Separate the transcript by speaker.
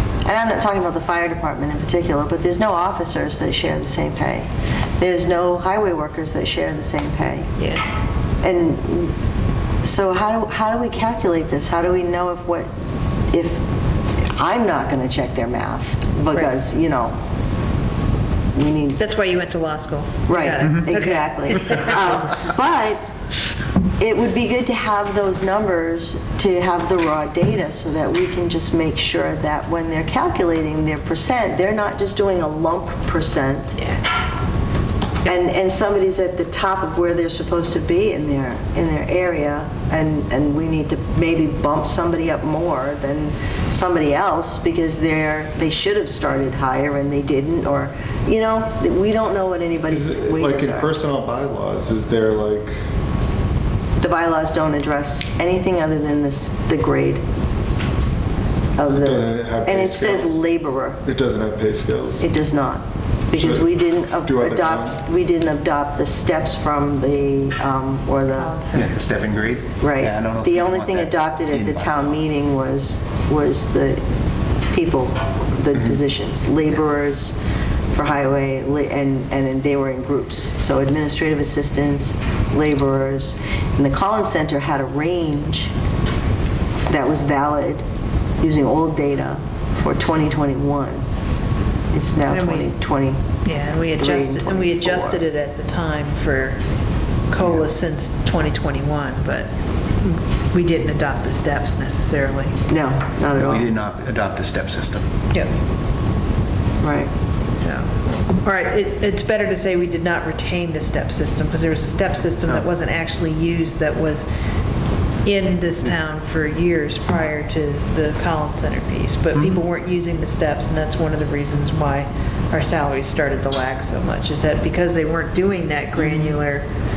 Speaker 1: And I'm not talking about the fire department in particular, but there's no officers that share the same pay. There's no highway workers that share the same pay.
Speaker 2: Yeah.
Speaker 1: And so how do, how do we calculate this? How do we know if what, if, I'm not going to check their math because, you know, we need
Speaker 2: That's why you went to law school. You got it.
Speaker 1: Right,
Speaker 2: Mm-hmm. Okay.
Speaker 1: exactly. Um, But it would be good to have those numbers, to have the raw data, so that we can just make sure that when they're calculating their percent, they're not just doing a lump percent. And, and somebody's at the top of where they're supposed to be in their, in their area, and, and we need to maybe bump somebody up more than somebody else because they're, they should have started higher and they didn't, or, you know, we don't know what anybody's
Speaker 3: Is it- Like
Speaker 1: wages
Speaker 3: in
Speaker 1: are.
Speaker 3: personnel bylaws, is there like,
Speaker 1: The bylaws don't address anything other than this, the grade of
Speaker 3: Doesn't it
Speaker 1: the,
Speaker 3: have
Speaker 1: and
Speaker 3: pay
Speaker 1: it says
Speaker 3: scales?
Speaker 1: laborer.
Speaker 3: it doesn't have pay scales?
Speaker 1: It does not, because
Speaker 3: So,
Speaker 1: we didn't ab-
Speaker 3: do other
Speaker 1: adopt, we didn't adopt the steps from the, um, or the,
Speaker 4: Yeah, the step and grade. Yeah, I don't know
Speaker 1: right.
Speaker 4: if
Speaker 1: The
Speaker 4: we
Speaker 1: only
Speaker 4: want
Speaker 1: thing
Speaker 4: that
Speaker 1: adopted at
Speaker 4: in
Speaker 1: the
Speaker 4: by
Speaker 1: town
Speaker 4: law.
Speaker 1: meeting was, was the people, the
Speaker 4: Mm-hmm.
Speaker 1: positions, laborers for highway, la- and, and then they were in groups. So administrative assistants, laborers, and the Collins Center had a range that was valid using old data for 2021. It's now
Speaker 2: And we-
Speaker 1: 2020.
Speaker 2: Yeah, and we adjusted, and we adjusted it at the time for COLA since 2021, but we didn't adopt the steps necessarily.
Speaker 1: No, not at all.
Speaker 4: We did not adopt a step system.
Speaker 2: Yep.
Speaker 1: Right.
Speaker 2: So, all right, it, it's better to say we did not retain the step system, because there was a step system that wasn't actually used, that was in this town for years prior to the Collins Center piece, but people weren't using the steps, and that's one of the reasons why our salaries started to lag so much, is that because they weren't doing that granular